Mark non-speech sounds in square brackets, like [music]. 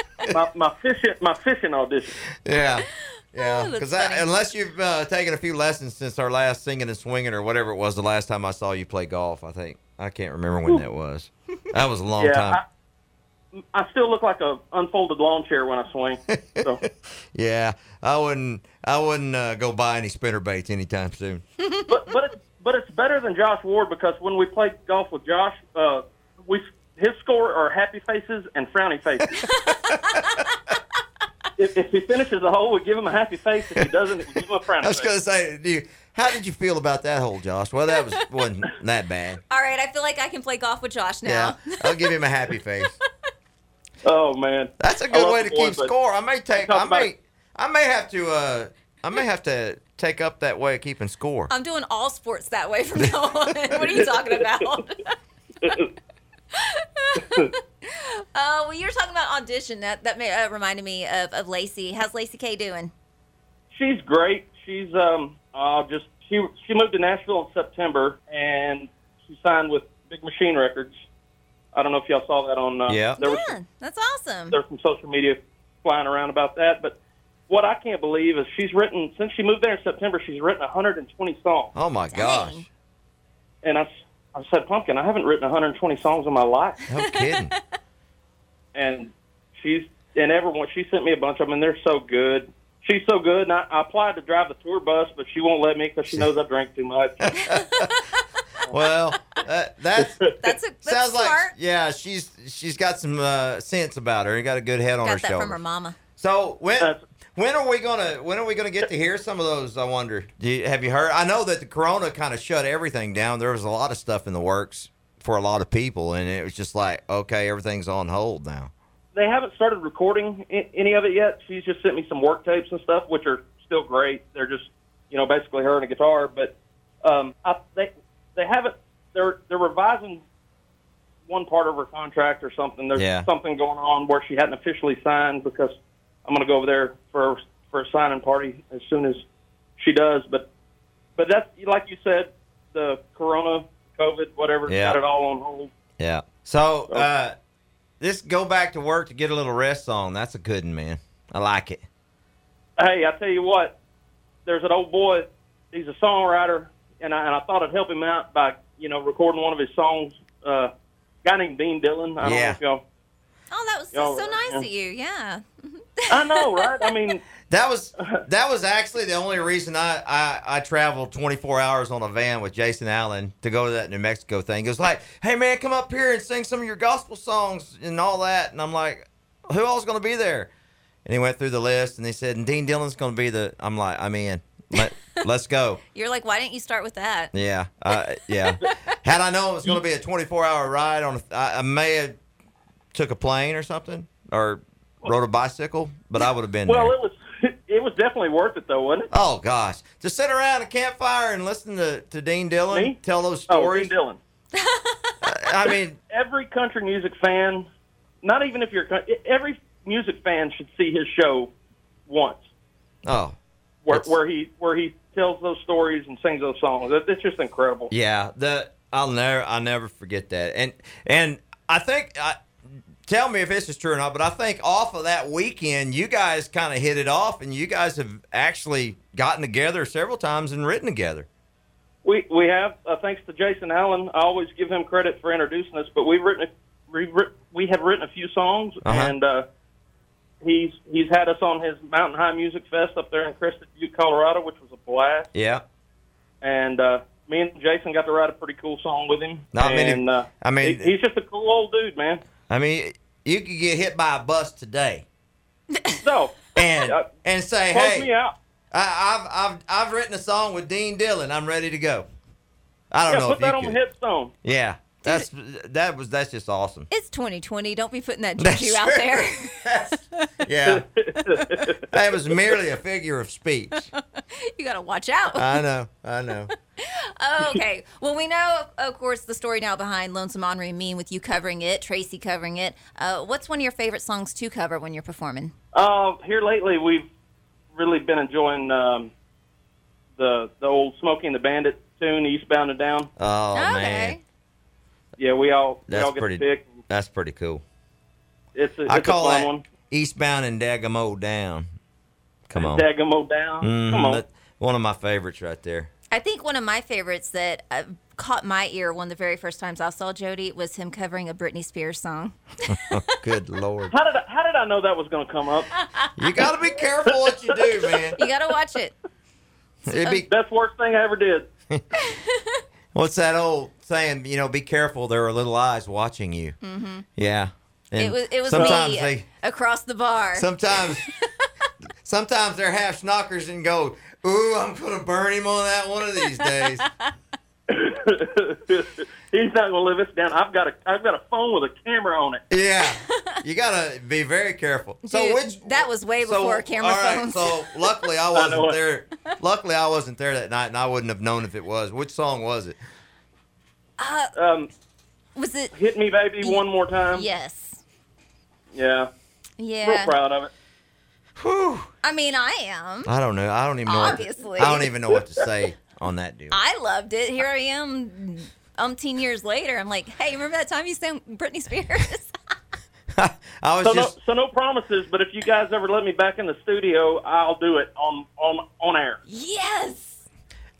My my fishing my fishing audition. Yeah, yeah. [laughs] Oh, that's Because funny. unless you've uh, taken a few lessons since our last singing and swinging or whatever it was the last time I saw you play golf, I think I can't remember when that was. That was a long time. Yeah, I, I still look like a unfolded lawn chair when I swing. So. yeah, I wouldn't. I wouldn't uh, go buy any spinner baits anytime soon. but but it's but it's better than Josh Ward because when we played golf with Josh, uh, we his score are happy faces and frowny faces. if, if he finishes the hole, we give him a happy face. If he doesn't, we give him a frowny I was face. gonna say, do you, how did you feel about that hole, Josh? Well, that was wasn't that bad. All right, I feel like I can play golf with Josh Yeah, now. I'll give him a happy face. Oh man, That's a I good love way the to boy, keep but score. I may take. talk I about may. it. I may have to. Uh, I may have to take up that way of keeping score. [laughs] I'm doing all sports that way from now on. [laughs] what are you talking about? [laughs] Uh, well, you were talking about audition. That that may, uh, reminded me of, of Lacey. How's Lacey K doing? She's great. She's um, uh, just she she moved to Nashville in September and she signed with Big Machine Records. I don't know if y'all saw that on. Uh, Yeah. There was yeah, that's awesome. there's some social media flying around about that. But what I can't believe is she's written since she moved there in September. She's written 120 songs, Oh my gosh! Dang. and I, s- I said, "Pumpkin, I haven't written 120 songs in my life." No kidding. And she's and everyone she sent me a bunch of them, and they're so good. She's so good, and I, I applied to drive the tour bus, but she won't let me because she knows I drink too much. Well, [laughs] that that's. That's a that's Sounds smart. like yeah, she's she's got some uh, sense about her. She got a good head on Got that shoulder. from her mama. So when That's- when are we gonna when are we gonna get to hear some of those? I wonder. Do you, have you heard? I know that the corona kind of shut everything down. There was a lot of stuff in the works for a lot of people, and it was just like, okay, everything's on hold now. they haven't started recording a- any of it yet. She's just sent me some work tapes and stuff, which are still great. They're just, you know, basically her and a guitar. But um, I, they they haven't. They're they're revising one part of her contract or something. There's Yeah. something going on where she hadn't officially signed because I'm going to go over there for for a signing party as soon as she does. But but that's like you said, the Corona, COVID, whatever, Yeah. got it all on hold. Yeah. So uh, this go back to work to get a little rest on. That's a good one, man. I like it. Hey, I tell you what, there's an old boy. He's a songwriter, and I, and I thought I'd help him out by you know recording one of his songs. Uh, guy named Dean Dillon. I don't Yeah. know if y'all. Oh, that was Y'all- so, so nice yeah. of you. Yeah. I know, right? I [laughs] mean, That was that was actually the only reason I, I, I traveled 24 hours on a van with Jason Allen to go to that New Mexico thing. It was like, hey man, come up here and sing some of your gospel songs and all that. And I'm like, who all's gonna be there? And he went through the list and he said, and Dean Dillon's gonna be the. I'm like, I'm in. [laughs] Let let's go. You're like, why didn't you start with that? Yeah, uh, yeah. Had I known it was going to be a 24 hour ride on, a, I, I may have took a plane or something or rode a bicycle, but I would have been well, there. it was it was definitely worth it though, wasn't it? oh gosh, to sit around a campfire and listen to, to Dean Dillon Me? tell those Oh, stories. Dean Dillon. I mean, Every country music fan, not even if you're a coun- every music fan should see his show once, oh where, It's- where he where he tells those stories and sings those songs. It- It's just incredible. yeah, the I'll never I'll never forget that. And and I think I, tell me if this is true or not, but I think off of that weekend, you guys kind of hit it off, and you guys have actually gotten together several times and written together. We we have uh, thanks to Jason Allen. I always give him credit for introducing us, but we've written a, we writ- we have written a few songs, Uh-huh. and uh, he's he's had us on his Mountain High Music Fest up there in Crested Butte, Colorado, which was a blast. Yeah. And uh, me and Jason got to write a pretty cool song with him. Not many- and, uh, I mean- he- he's just a cool old dude, man. I mean, you could get hit by a bus today So and Yeah. and say, Uh, close me "Hey, out. I, I've I've I've written a song with Dean Dillon. I'm ready to go." I don't Yeah, know put if that you on the could. headstone. Yeah, that's that was that's just awesome. It's 2020. Don't be [laughs] putting that That's juju out true. there. [laughs] Yeah, that was merely a figure of speech. you got to watch out. I know, I know. Oh, [laughs] okay. Well, we know, of course, the story now behind Lonesome Henri and Me with you covering it, Tracy covering it. Uh, what's one of your favorite songs to cover when you're performing? Uh, here lately, we've really been enjoying um, the the old Smokey and the Bandit tune, Eastbound and Down. Oh okay. man, Yeah, we all we That's all get pretty- to pick. that's pretty cool. It's a, it's I call a fun that one. Eastbound and Dagamo Down. Come on, Dagamo down. Come Mhm, on. that- one of my favorites right there. I think one of my favorites that uh, caught my ear one of the very first times I saw Jody was him covering a Britney Spears song. Good lord. how did I, how did I know that was going to come up? You got to be careful what you do, man. You got to [laughs] watch it. It'd be, That's the worst thing I ever did. [laughs] what's that old saying? You know, be careful. There are little eyes watching you. Mm-hmm. Yeah. It was it was sometimes me they across the bar. [laughs] sometimes sometimes they're half schnockers and go, "Ooh, I'm gonna burn him on that one of these days." He's not going to live this down. I've got a I've got a phone with a camera on it. yeah, you gotta be very careful. So Dude, which that was way so, before camera all right, phones. So luckily I know wasn't it. there. Luckily I wasn't there that night, and I wouldn't have known if it was. Which song was it? Um, [laughs] was it? hit me, baby, one more time. Yes. Yeah. Real Yeah. proud of it. Whew. I mean, I am. I don't know. I don't even know. what to- Obviously. I don't even know what to say on that deal. [laughs] I loved it. Here I am, umpteen years later. I'm like, hey, remember that time you sang Britney Spears? [laughs] I was So just no, so no promises, but if you guys ever let me back in the studio, I'll do it on on on air. yes.